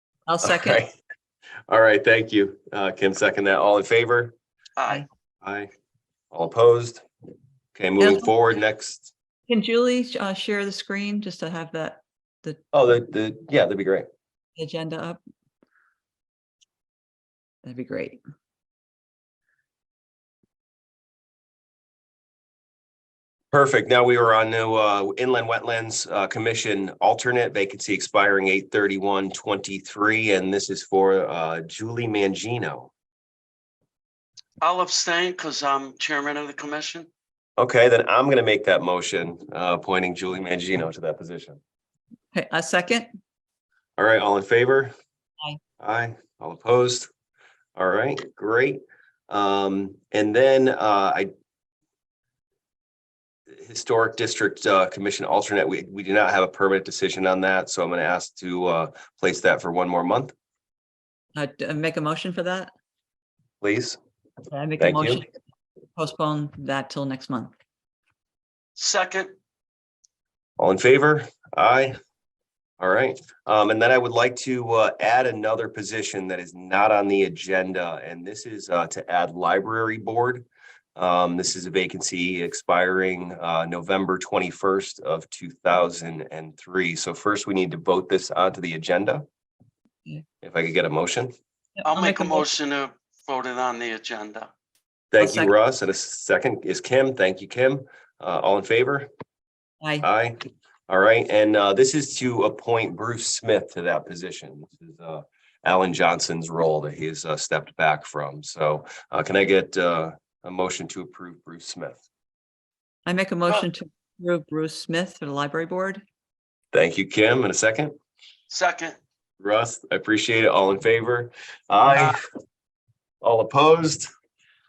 I'll second. Alright. All right, thank you. Uh, Kim, second that. All in favor? Aye. Aye. All opposed? Okay, moving Ellen? forward, next. Can Julie uh, share the screen just to have that Oh, the, the, yeah, that'd be great. agenda up? That'd be great. Perfect. Now we were on the uh, Inland Wetlands uh, Commission alternate vacancy expiring 831-23, and this is for uh, Julie Mangino. I'll abstain because I'm chairman of the commission. Okay, then I'm gonna make that motion, uh, appointing Julie Mangino to that position. Okay, A second? All right, all in favor? Aye. Aye, all opposed? All right, great. Um, and then, uh, I Historic District, uh, Commission alternate, we, we do not have a permanent decision on that, so I'm gonna ask to, uh, place that for one more month, Uh, d- uh, Make a motion for that? please. Okay, I make a Thank you. motion. to Postpone that till next month. Second, All in favor? Aye. All right, um, and then I would like to, uh, add another position that is not on the agenda, and this is, uh, to add library board. Um, this is a vacancy expiring, uh, November twenty-first of two thousand and three. So first, we need to vote this onto the agenda. Yeah. If I could get a motion. Yep, I'll make a motion to vote it on the agenda. Thank you, second. Russ, and a second is Kim. Thank you, Kim. Uh, all in favor? Aye. Aye. All right, and uh, this is to appoint Bruce Smith to that position. This is uh, Alan Johnson's role that he's uh, stepped back from. So uh, can I get uh, a motion to approve Bruce Smith? I Uh, make a motion to approve Bruce Smith for the library board. Thank you, Kim. In a second, Second, Russ, I appreciate it. All in favor? Aye. All opposed?